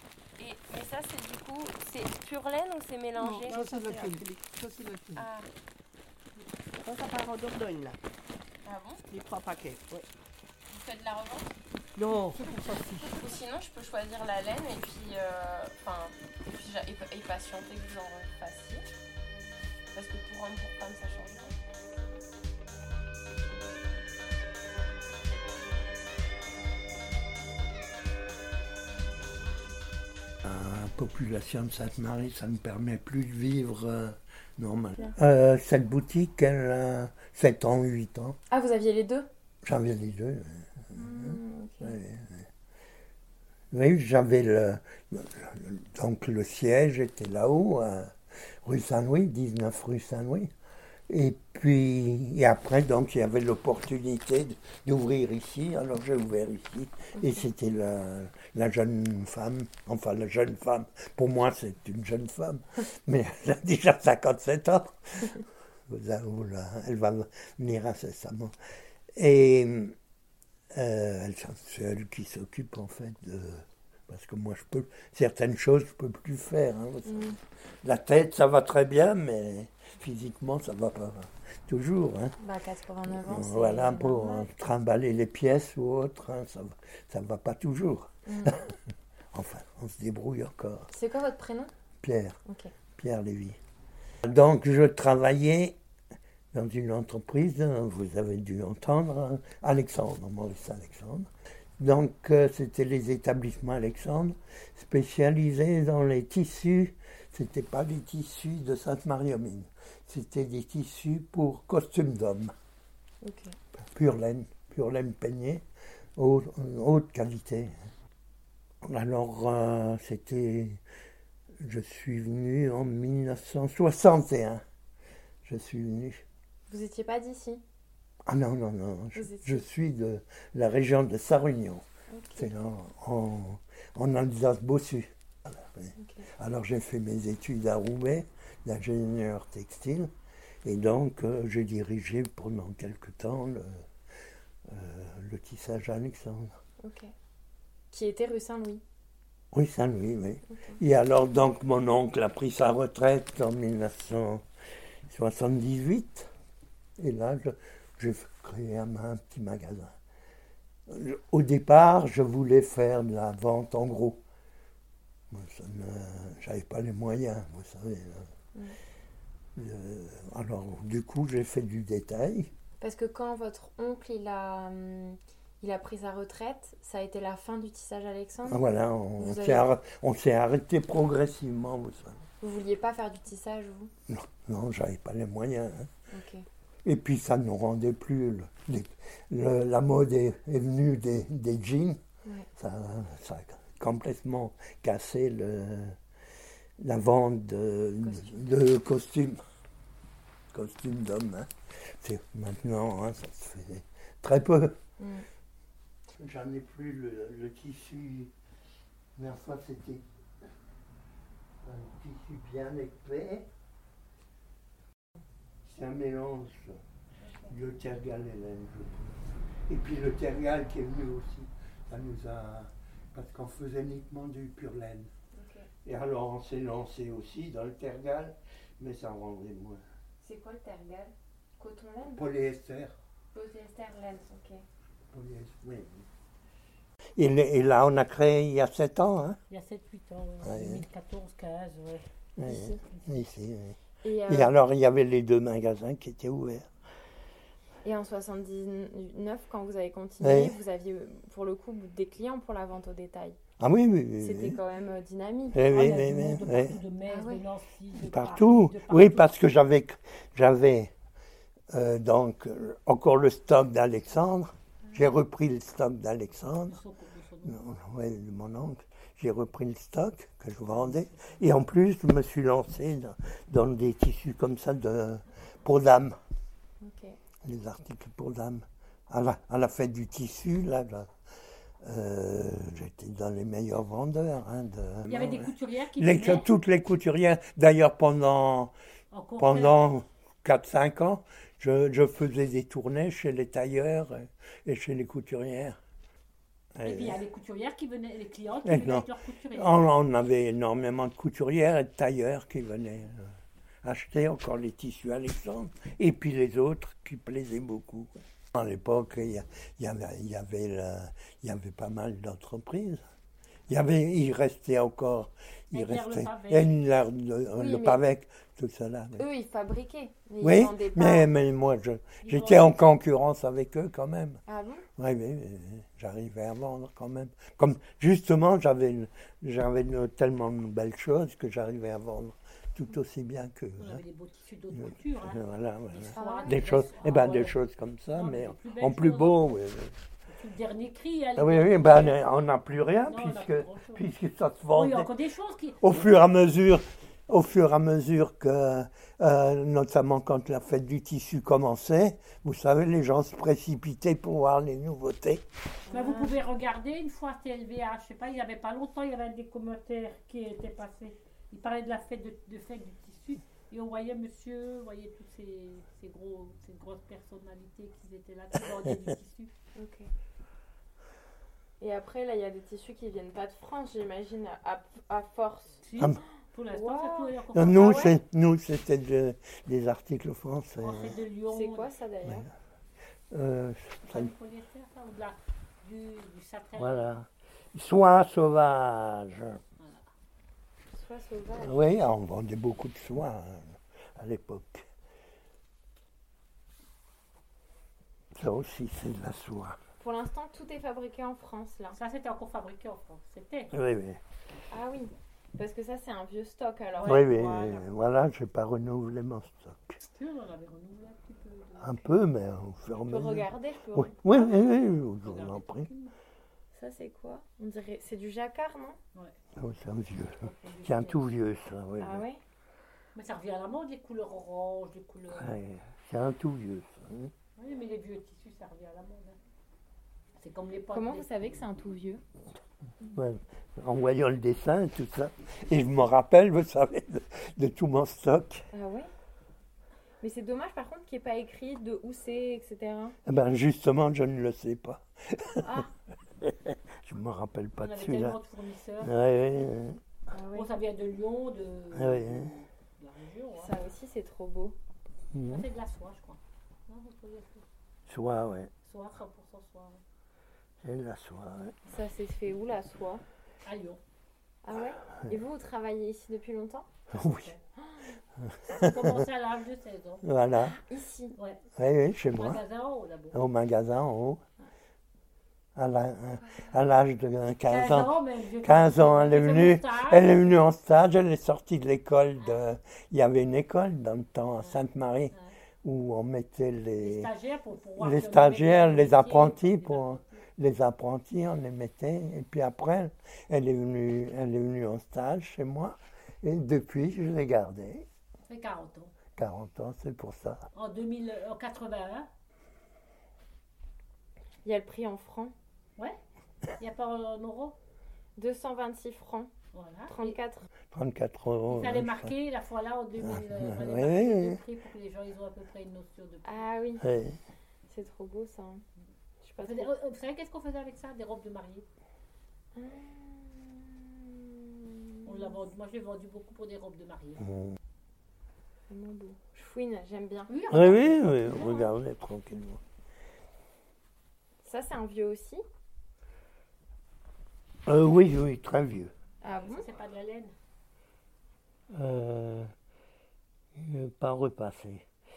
Et, mais ça c'est du coup, c'est pure laine ou c'est mélangé Ça, c'est de c'est l'acrylique. Ça, c'est de l'acrylique. ah, Ça, ça part en Dordogne, là. ah bon Les trois paquets. ouais. Vous faites de la revente Non. C'est pour ça que c'est- Ou sinon, je peux choisir la laine et puis, euh, enfin, et, puis j'a- et- et patienter que vous en refassiez. Parce que pour homme, pour femme, ça change rien. La population de Sainte-Marie, ça ne permet plus de vivre euh, normal. Euh, cette boutique, elle a 7 ans, 8 ans. Ah, vous aviez les deux J'en ai les deux. Oui, j'avais le. Donc le siège était là-haut, à rue Saint-Louis, 19 rue Saint-Louis. Et puis, et après, donc, il y avait l'opportunité d'ouvrir ici, alors j'ai ouvert ici. Et c'était la, la jeune femme, enfin la jeune femme, pour moi c'est une jeune femme, mais elle a déjà 57 ans. Vous a- vous la- Elle va venir incessamment. Et euh, elle, c'est elle qui s'occupe en fait de. Parce que moi, je peux certaines choses, je peux plus faire. hein, vous savez. Mm. La tête, ça va très bien, mais physiquement, ça va pas toujours. hein. Bah, 89 ans. c'est Voilà, pour normal. euh, trimballer les pièces ou autre, hein, ça ne va pas toujours. Mm. Enfin, on se débrouille encore. C'est quoi votre prénom Pierre. Ok. Pierre Lévy. Donc je travaillais dans une entreprise, hein, vous avez dû entendre, hein, Alexandre, Maurice Alexandre. Donc euh, c'était les établissements Alexandre, spécialisés dans les tissus. C'était pas des tissus de Sainte-Marie-aux-Mines, c'était des tissus pour costumes d'hommes, Ok. pure laine, pure laine peignée, haute, haute qualité. Alors euh, c'était je suis venu en 1961. Je suis venu. Vous étiez pas d'ici Ah non, non, non. Je, Vous étiez- je suis de la région de Sarre-Union. Ok. C'est en, en, en Alsace-Bossu. Voilà, oui. Ok. Alors j'ai fait mes études à Roubaix d'ingénieur textile et donc euh, j'ai dirigé pendant quelque temps le, euh, le tissage Alexandre. Ok. Qui était rue Saint-Louis. Oui, Saint-Louis, oui. Ok. Et alors donc mon oncle a pris sa retraite en 1978. Et là, je- j'ai créé un, un petit magasin. Je- Au départ, je voulais faire de la vente en gros. Moi, ça ne- J'avais pas les moyens, vous savez. Mm. là. Euh, alors, du coup, j'ai fait du détail. Parce que quand votre oncle, il a, hum, il a pris sa retraite, ça a été la fin du tissage Alexandre. Ah, Voilà, on Vous s'est avez- arr- on s'est arrêté progressivement, vous savez. Vous vouliez pas faire du tissage, vous Non, non, j'avais pas les moyens. hein. Ok. Et puis ça ne nous rendait plus. le- les- le- la mode est, est venue des, des jeans. Ouais. Ça, ça a complètement cassé le, la vente de, Costume. de costumes. Costumes d'hommes. hein. C'est maintenant, hein, ça se fait très peu. Mm. J'en ai plus le, le tissu. La fois, c'était un tissu bien épais. C'est un mélange de tergal et laine, je pense. Et puis le tergal qui est venu aussi, ça nous a. Parce qu'on faisait uniquement du pur laine. Ok. Et alors on s'est lancé aussi dans le tergal, mais ça en rendait moins. C'est quoi le tergal Coton laine Polyester. Polyester laine, ok. polyester oui. Et, le- et là, on a créé il y a 7 ans, hein Il y a 7-8 ans, ouais, Ouais. 2014, 15, ouais. Oui, Ici. oui, ici, oui. Et, euh, Et alors, il y avait les deux magasins qui étaient ouverts. Et en 79, quand vous avez continué, Ouais. vous aviez euh, pour le coup des clients pour la vente au détail. Ah oui, oui, oui. C'était oui. quand même euh, dynamique. Eh oui, Ah, oui, il y a oui, du monde oui. de partout, Ah de Metz, ouais. de Nancy, de Partout. Paris, Ah, de Oui, partout. parce que j'avais, j'avais euh, donc euh, encore le stock d'Alexandre. J'ai repris le stock De d'Alexandre, son- de son- non, ouais, de mon oncle. J'ai repris le stock que je vendais. Et en plus, je me suis lancé dans, dans des tissus comme ça de, pour dames, Ok. les articles pour dames. À la, à la fête du tissu, là, là, euh, j'étais dans les meilleurs vendeurs. hein, de- Il y avait des couturières qui Les- venaient toutes les couturières. D'ailleurs, pendant en concert. pendant 4-5 ans, je, je faisais des tournées chez les tailleurs et et chez les couturières. Et puis il y Et a les couturières qui venaient, les clientes qui Et venaient Eh, non. avec leurs couturières. on, on avait énormément de couturières et de tailleurs qui venaient euh, acheter encore les tissus Alexandre et puis les autres qui plaisaient beaucoup. À l'époque, il y, a- il y avait, il y, avait le- il y avait pas mal d'entreprises. Il, y avait, il restait encore. Il Edgar Le restait. Pavec. Edgar Le, Oui, le mais- Pavec, tout cela. oui. Eux, ils fabriquaient, mais ils Oui, vendaient pas. mais, mais moi, je- Ils j'étais vendaient. en concurrence avec eux quand même. Ah bon Oui, oui, oui, oui, j'arrivais à vendre quand même. Comme justement, j'avais une- j'avais une- tellement de belles choses que j'arrivais à vendre tout aussi bien qu'eux. On hein. avait des beaux tissus d'autres coutures. hein. Voilà, voilà. Des soies, Des choses, soies, eh ben, ouais. des choses comme ça, Non, mais mais les en- plus belles en plus choses. beau. Oui, oui. Puis le dernier cri. hein, les Ah oui, derniers oui, ben, cris. on n'a plus rien Non, on n'a plus puisque, grand-chose. puisque ça se Oui, il y vendait. a encore des choses qui. au fur et à mesure, au fur et à mesure que, euh, notamment quand la fête du tissu commençait, vous savez, les gens se précipitaient pour voir les nouveautés. Mais vous pouvez regarder une fois TLVH, je sais pas, il n'y avait pas longtemps, il y avait des commentaires qui étaient passés. Il parlait de la fête de, de fête du tissu et on voyait monsieur, on voyait toutes ces, ces gros, ces grosses personnalités qui étaient là, qui vendaient du tissu. Ok. Et après, là, il y a des tissus qui viennent pas de France, j'imagine, à, à force. Si, Ah. pour l'instant, ça tout est encore Euh, comme Nous, Ah ouais c'est- nous, c'était de- des articles français. hein. ça. On fait de Lyon. C'est quoi ça d'ailleurs Euh, de- ça- du polyester, ça, ou de la- du, du satin. voilà. Soie sauvage. Soit sauvage. Oui, on vendait beaucoup de soie hein, à l'époque. Ça aussi, c'est de la soie. Pour l'instant, tout est fabriqué en France, là. Ça, c'était encore fabriqué en France. C'était. Oui, oui. Ah oui, parce que ça, c'est un vieux stock, alors. Oui, oui, Ah Voilà. oui. voilà, je n'ai pas renouvelé mon stock. Tu vois, on avait renouvelé un petit peu. de- Un peu, mais on ferme. Je peux regarder, je peux... Oui, oui, oui, oui, je vous en prie. Ça, c'est quoi On dirait... C'est du jacquard, non Oh, c'est un vieux. C'est un tout vieux, ça, oui. Ah ouais Mais ça revient à la mode, les couleurs orange, les couleurs. Ouais, C'est un tout vieux, ça. hein. Oui, mais les vieux tissus, ça revient à la mode. hein. C'est comme les potes. Comment des- vous savez que c'est un tout vieux Ouais. En voyant le dessin, tout ça. Et je me rappelle, vous savez, de, de tout mon stock. Ah ouais Mais c'est dommage, par contre, qu'il n'y ait pas écrit de où c'est, etc. Eh ben, justement, je ne le sais pas. Ah. je ne me rappelle On pas de avait tellement celui-là. de fournisseurs. Ouais, ouais, ouais. Ah ouais. Bon, ça vient de Lyon, de, Ah oui, hein. de la région. hein. Ça, Ça hein. aussi, c'est trop beau. Mhm. c'est de la soie, je crois. Non, vous pouvez la soie. Soie, oui. Soie, 100% soie. hein. ouais. C'est de la soie, ouais. Ça s'est fait où, la soie À Lyon. Ah ouais Et vous, vous travaillez ici depuis longtemps Oui, J'ai commencé à l'âge de 16 ans. voilà. Ici. Ouais. Oui, oui, chez moi. Magasin en haut, d'abord. au magasin en haut, à la- à l'âge de 15 ans. mais le vieux 15 ans, tissu, elle est le venue. moustache. Elle est venue en stage, elle est sortie de l'école. De... Il y avait une école dans le temps à Sainte-Marie où on mettait Les les, stagiaires pour pouvoir. les se mettre stagiaires, dans le les métier, apprentis les pour- apprentis. les apprentis, on les mettait. Et puis après, elle est venue, elle est venue en stage chez moi. Et depuis, je l'ai gardée. Ça fait 40 ans. 40 ans, c'est pour ça. En 2081, Il y a le prix en francs. il n'y a pas en euros. 226 francs, Voilà. 34. 34 euros. Il fallait hein, je marquer la fois là en 2000. euh, fallait Ah, Ouais, marquer ouais, le ouais. prix pour que les gens ils ont à peu près une notion de prix. Ah oui, crois. Oui. c'est trop beau ça. hein. Je sais pas On trop. Ah. faisait- euh, Vous savez qu'est-ce qu'on faisait avec ça Des robes de mariée. On l'a vendu. Moi, j'ai vendu beaucoup pour des robes de mariée. Ah. Vraiment beau. Je fouine, j'aime bien. Oui, Oui, oui, oui, regardez tranquillement. Ça, c'est un vieux aussi. Euh, oui, oui, très vieux. Ah Ça, bon c'est pas de la laine. Euh, euh, pas repassé.